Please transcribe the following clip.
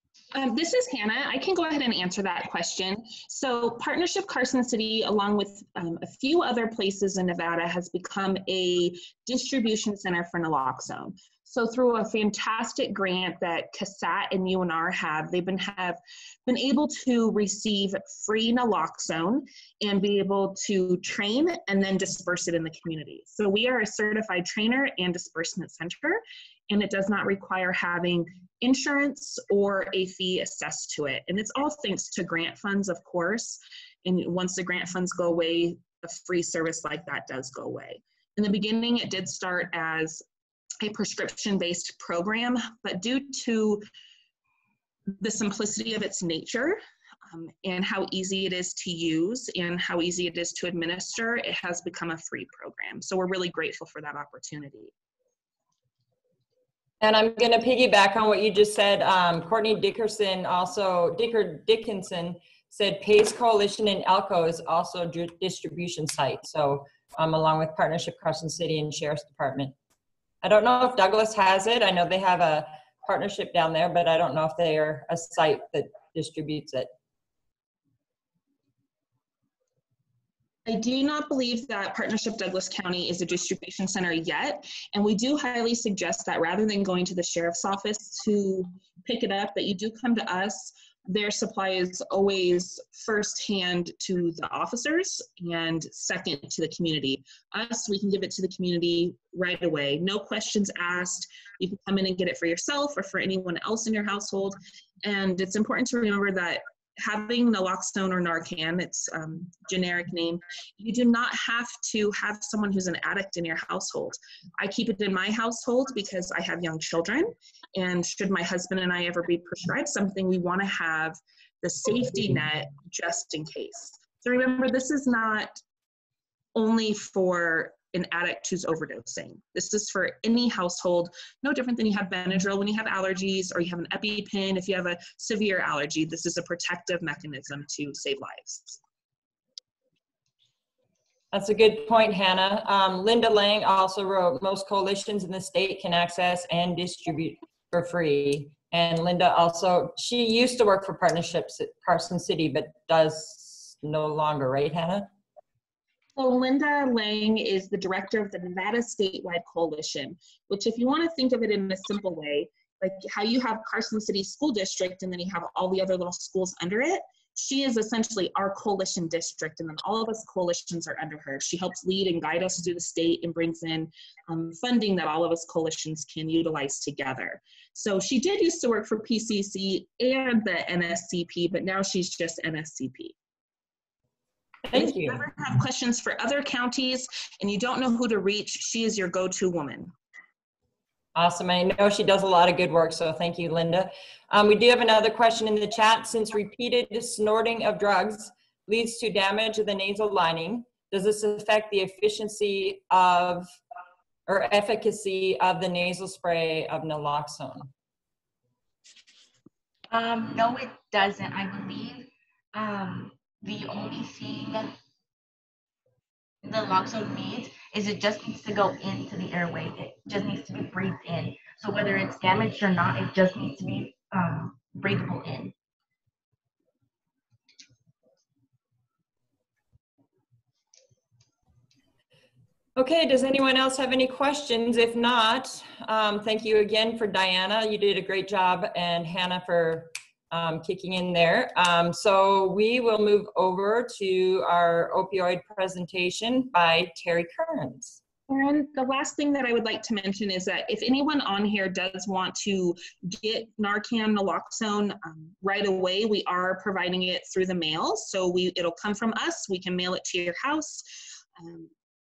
Um, this is Hannah. I can go ahead and answer that question. So, Partnership Carson City, along with um, a few other places in Nevada, has become a distribution center for naloxone. So, through a fantastic grant that CASAT and UNR have, they've been have been able to receive free naloxone and be able to train and then disperse it in the community. So, we are a certified trainer and disbursement center, and it does not require having insurance or a fee assessed to it. And it's all thanks to grant funds, of course. And once the grant funds go away, a free service like that does go away. In the beginning, it did start as a prescription based program, but due to the simplicity of its nature um, and how easy it is to use and how easy it is to administer, it has become a free program. So we're really grateful for that opportunity. And I'm going to piggyback on what you just said. Um, Courtney Dickerson also, Dicker Dickinson said Pace Coalition in Elko is also a distribution site. So um, along with Partnership Carson City and Sheriff's Department. I don't know if Douglas has it. I know they have a partnership down there, but I don't know if they are a site that distributes it. I do not believe that Partnership Douglas County is a distribution center yet, and we do highly suggest that rather than going to the sheriff's office to pick it up, that you do come to us. Their supply is always firsthand to the officers and second to the community. Us, we can give it to the community right away. No questions asked. You can come in and get it for yourself or for anyone else in your household. And it's important to remember that having naloxone or Narcan, it's um, generic name, you do not have to have someone who's an addict in your household. I keep it in my household because I have young children, and should my husband and I ever be prescribed something, we want to have the safety net just in case. So remember, this is not only for an addict who's overdosing. This is for any household, no different than you have Benadryl when you have allergies or you have an EpiPen if you have a severe allergy. This is a protective mechanism to save lives. That's a good point, Hannah. Um, Linda Lang also wrote, most coalitions in the state can access and distribute for free. And Linda also, she used to work for partnerships at Carson City, but does no longer, right, Hannah? So Linda Lang is the director of the Nevada Statewide Coalition, which if you want to think of it in a simple way, like how you have Carson City School District and then you have all the other little schools under it, she is essentially our coalition district and then all of us coalitions are under her. She helps lead and guide us through the state and brings in um, funding that all of us coalitions can utilize together. So she did used to work for PCC and the NSCP, but now she's just NSCP. Thank if you you. ever have questions for other counties and you don't know who to reach, she is your go-to woman. Awesome. I know she does a lot of good work, so thank you, Linda. Um, we do have another question in the chat. Since repeated snorting of drugs leads to damage of the nasal lining, does this affect the efficiency of or efficacy of the nasal spray of naloxone? Um, no, it doesn't. I believe um, the only thing the naloxone needs is it just needs to go into the airway. It just needs to be breathed in. So whether it's damaged or not, it just needs to be um, breathable in. Okay, does anyone else have any questions? If not, um, thank you again for Diana. You did a great job and Hannah for um, kicking in there. Um, so we will move over to our opioid presentation by Terry Kerns. And the last thing that I would like to mention is that if anyone on here does want to get Narcan naloxone um, right away, we are providing it through the mail. So we it'll come from us. We can mail it to your house. Um,